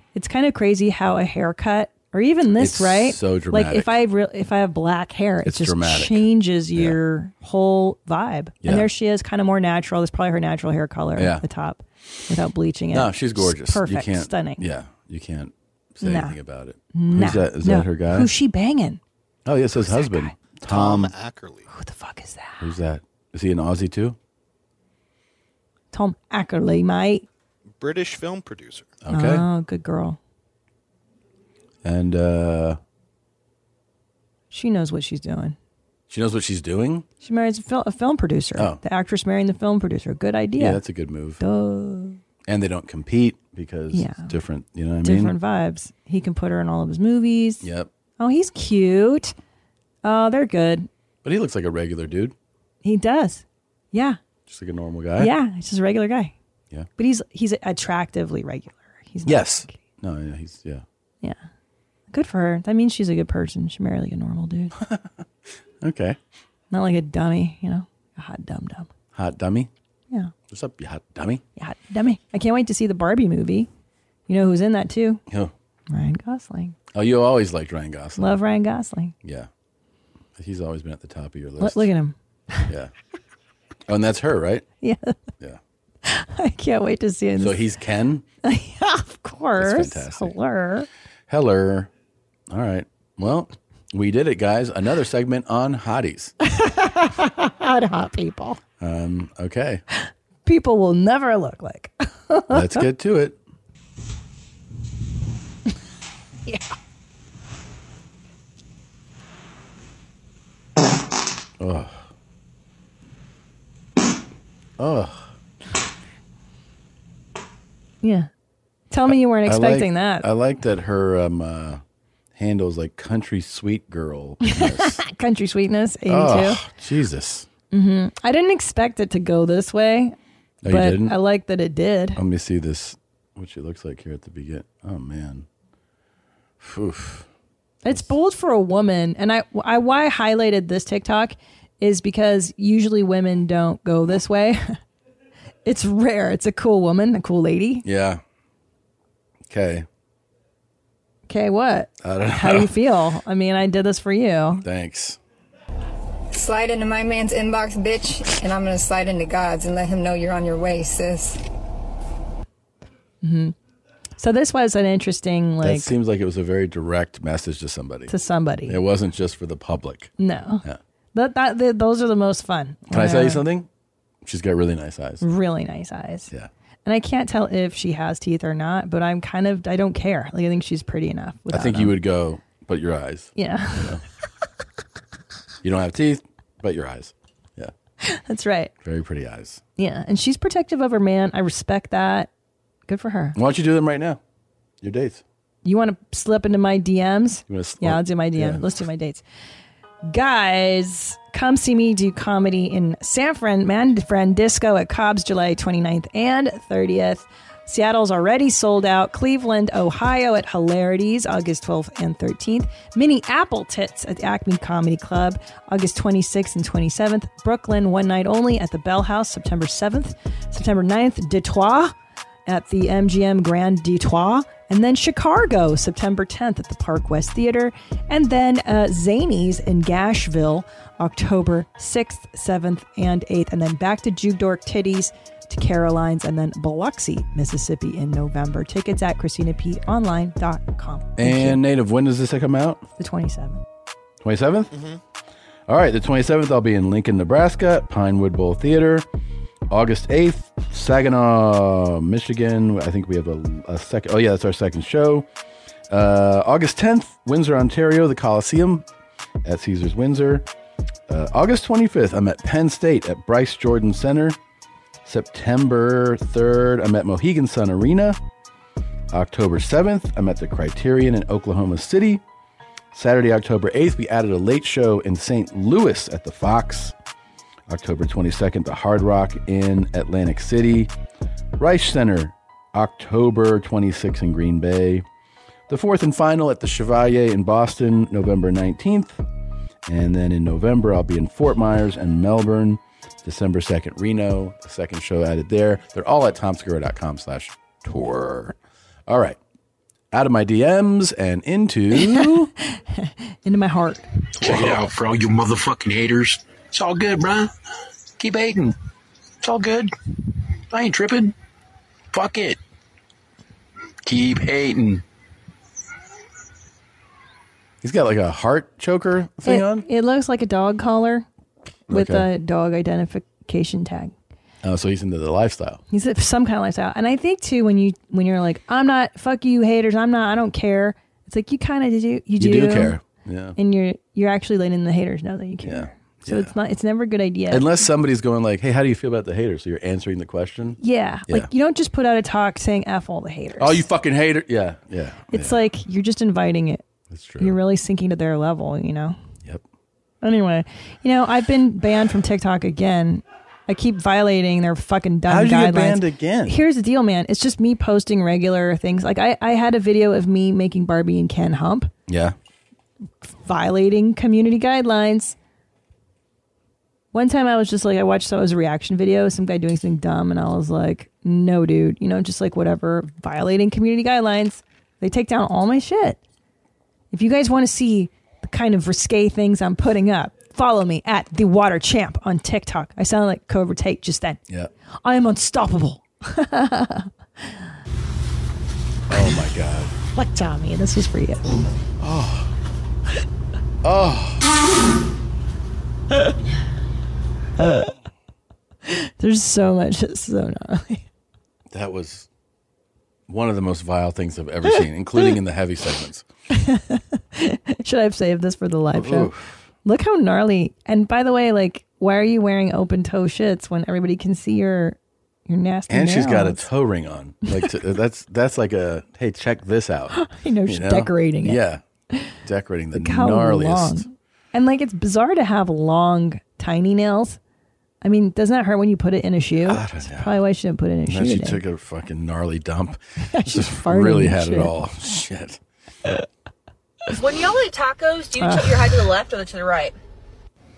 it's kind of crazy how a haircut or even this, It's right? so Like if dramatic. I re- if I have black hair, it It's just dramatic. changes your whole vibe. Yeah. And there she is, kind of more natural. That's probably her natural hair color Yeah. at the top, without bleaching it. no, she's gorgeous. perfect, you can't, stunning. Yeah, you can't say Nah. anything about it. Nah. Who's that? Is No. that her guy? Who's she banging? oh, yes, his husband, Tom. Ackerley. Who the fuck is that? Who's that? Is he an Aussie too? Tom Ackerley, mate. British film producer. Okay. Oh, good girl. And uh, She knows what she's doing. she knows what she's doing. She marries a, fil- a film producer. Oh. The actress marrying the film producer. Good idea. Yeah, that's a good move. Duh. And they don't compete because Yeah. it's different. You know what I mean? Different vibes. He can put her in all of his movies. Yep. Oh, he's cute. Oh, they're good. But he looks like a regular dude, He does. Yeah. just like a normal guy. Yeah. He's just a regular guy. Yeah. But he's he's attractively regular. He's not- Yes. No, yeah, he's yeah. Yeah. Good for her. That means she's a good person. She married like a normal dude. Okay. not like a dummy, you know? A hot dumb dumb. Hot dummy. Yeah. What's up, you hot dummy? Yeah, hot dummy. I can't wait to see the Barbie movie. You know who's in that too? Oh, Ryan Gosling. oh you always liked Ryan Gosling. Love Ryan Gosling. Yeah. He's always been at the top of your Look, list. look at him. Yeah. Oh, and that's her, right? Yeah. Yeah. I can't wait to see him. So he's Ken of course. fantastic. Hello. Heller. All right. Well, we did it, guys. Another segment on hotties. Hot hot people. Um, okay. People will never look like. Let's get to it. Yeah. Ugh. Ugh. Yeah. Tell me you weren't expecting I like, that. I like that her um, uh, handles like country sweet girl. Country sweetness, 82. Oh, Jesus. hmm I didn't expect it to go this way, No, you but didn't? I like that it did. Let me see this, what she looks like here at the beginning. Oh, man. Oof. It's bold for a woman, and I, I why I highlighted this TikTok is because usually women don't go this way. it's rare. It's a cool woman, a cool lady, Yeah. Okay. Okay, what? I don't know. How do you feel? I mean, I did this for you. Thanks. Slide into my man's inbox, bitch, and I'm gonna slide into God's and let him know you're on your way, sis. hmm So this was an interesting, that like, seems like it was a very direct message to somebody. To somebody. It wasn't just for the public. no. Yeah. That, that, th those are the most fun. Can I tell you Uh, something? She's got really nice eyes. Really nice eyes. Yeah. And I can't tell if she has teeth or not, but I'm kind of I don't care. Like I think she's pretty enough. I without think you them. would go, but your eyes. Yeah. You, know? You don't have teeth, but your eyes. Yeah. That's right. Very pretty eyes. Yeah, and she's protective of her man. I respect that. Good for her. Why don't you do them right now? Your dates. You want to slip into my DMs? You wanna sl- yeah, I'll do my DM. yeah. Let's do my dates. Guys, come see me do comedy in San Fran, Man Fran Disco at Cobb's July 29th and 30th. Seattle's already sold out. Cleveland, Ohio at Hilarities, August 12th and 13th. Mini Apple Tits at the Acme Comedy Club, August 26th and 27th. Brooklyn, one night only at the Bell House, September 7th. September 9th, Detroit at the MGM Grand Detroit, and then Chicago, September 10th at the Park West Theater, and then uh, Zanies in Gashville, October 6th, 7th, and 8th, and then back to Juke Dork Titties to Caroline's, and then Biloxi, Mississippi in November. Tickets at ChristinaPOnline.com. And Native, when does this come out? The 27th. 27th? Mhm. Mm-hmm. All right, the 27th, I'll be in Lincoln, Nebraska, Pinewood Bowl Theater. August 8th, Saginaw, Michigan. I think we have a, a second. Oh, yeah, that's our second show. Uh, August 10th, Windsor, Ontario, the Coliseum at Caesars Windsor. Uh, August 25th, I'm at Penn State at Bryce Jordan Center. September 3rd, I'm at Mohegan Sun Arena. October 7th, I'm at the Criterion in Oklahoma City. Saturday, October 8th, we added a late show in St. Louis at the Fox. October 22nd, the Hard Rock in Atlantic City. Reich Center, October 26th in Green Bay. The fourth and final at the Chevalier in Boston, November 19th. And then in November, I'll be in Fort Myers and Melbourne. December 2nd, Reno. The second show added there. They're all at tomscuro.com slash tour. All right. Out of my DMs and into... Into my heart. Check it out for all you motherfucking haters. It's all good, bruh. Keep hating. It's all good. I ain't tripping. Fuck it. Keep hating. He's got like a heart choker thing it, on. it looks like a dog collar with Okay. a dog identification tag. Oh, so he's into the lifestyle. He's a- some kind of lifestyle. And I think too when you when you're like, I'm not fuck you haters, I'm not I don't care. It's like you kinda do you, You do, do care. Yeah. And you're you're actually letting the haters know that you care. So it's not it's never a good idea. Unless somebody's going like, "Hey, how do you feel about the haters?" So you're answering the question. yeah, Yeah. Like you don't just put out a talk saying F all the haters. oh, you fucking hater. Yeah. Yeah. it's like you're just inviting it. That's true. You're really sinking to their level, you know? Yep. Anyway, you know, I've been banned from TikTok again. I keep violating their fucking dumb How'd you guidelines. get banned again? Here's the deal, man. It's just me posting regular things. Like I, I had a video of me making Barbie and Ken hump, Yeah. violating community guidelines. One time I was just like, I watched so it was a reaction video, some guy doing something dumb, and I was like, no, dude, you know, just like whatever, violating community guidelines. They take down all my shit. If you guys want to see the kind of risque things I'm putting up, follow me at the Water Champ on TikTok. I sound like Cobra Tate just then. Yeah. I am unstoppable. Oh my god. What, Tommy? This is for you. Oh. Oh. There's so much. It's so gnarly. that was one of the most vile things I've ever seen, including in the heavy segments. Should I have saved this for the live show? Ooh. Look how gnarly. And by the way, like, why are you wearing open toe shits when everybody can see your your nasty? And she's got a nails? toe ring on. Like to, that's that's like a hey, check this out. I know, she's decorating it. Yeah, decorating the Look how gnarliest. long. And like, it's bizarre to have long, tiny nails. I mean, doesn't that hurt when you put it in a shoe? That's probably why I shouldn't put it in a And shoe. then she today. took a fucking gnarly dump. She's farting really and had shit. it all. Shit. When y'all eat tacos, do you Ugh. tilt your head to the left or to the right?